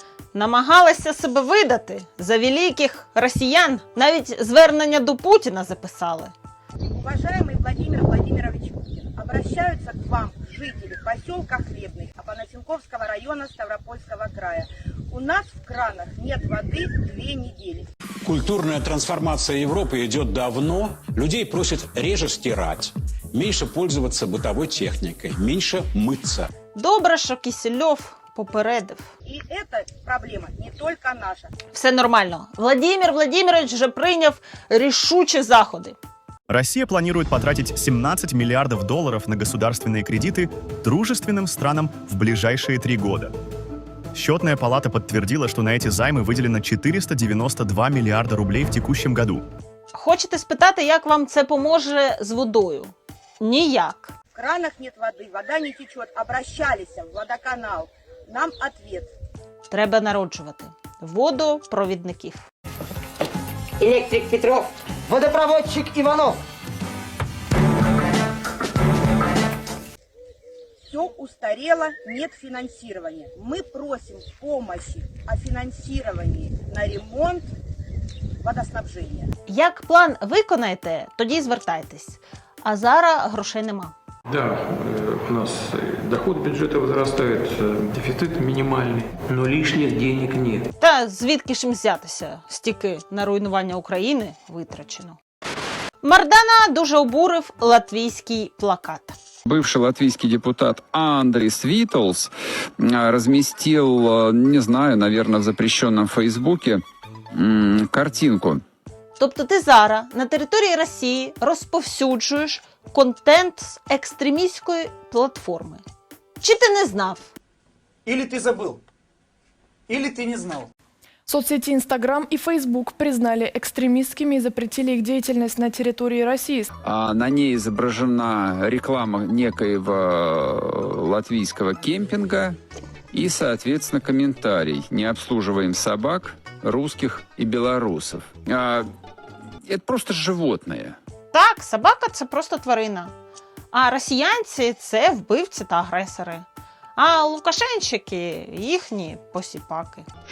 Намагалися себе видати за великих росіян. Навіть звернення до Путіна записали. Уважаемый Владимир Владимирович обращаются к вам жители поселка Хлебных Апанасенковского района Ставропольского края. У нас в кранах нет воды две недели. Культурная трансформация Европы идет давно. Людей просят реже стирать, меньше пользоваться бытовой техникой, меньше мыться. Добре, що Кісельов попередив. І це проблема не тільки наша. Все нормально. Владимир Владимирович вже прийняв рішучі заходи. Россия планирует потратить 17 миллиардов долларов на государственные кредиты дружественным странам в ближайшие три года. Счетная палата подтвердила, что на эти займы выделено 492 миллиарда рублей в текущем году. Хочете спитати, як вам це поможе з водою? Ніяк. В кранах нет воды, вода не течет. Обращались в водоканал. Нам ответ. Треба народжувати воду водопровідників. Електрик Петров водопроводчик Иванов. Все устарело, нет финансирования. Мы просим помощи о финансировании на ремонт водоснабжения. Як план виконаєте, тоді звертайтесь. А зараз грошей нема. Да, э, у нас доход бюджета возрастает, э, дефіцит, мінімальний, але лишних денег нет. Та звідки ж взятися? Стіки на руйнування України витрачено. Мардана дуже обурив латвійський плакат. Бывший латвийский депутат Андрис Виттлс э, разместил, не знаю, наверное, в запрещенном Фейсбуке картинку. Тобто ти зараз на території Росії розповсюджуєш контент з екстремістської платформи. Чи ти не знав? Или ты забыл, или ты не знал. Соцсети Инстаграм и Фейсбук признали экстремистскими и запретили их деятельность на территории России. А на ней изображена реклама некоего э, латвийского кемпинга и, соответственно, комментарий «Не обслуживаем собак, русских и белорусов». А, это просто животные. Так, собака це просто тварина. А росіянці це вбивці та агресори. А Лукашенчики їхні посіпаки.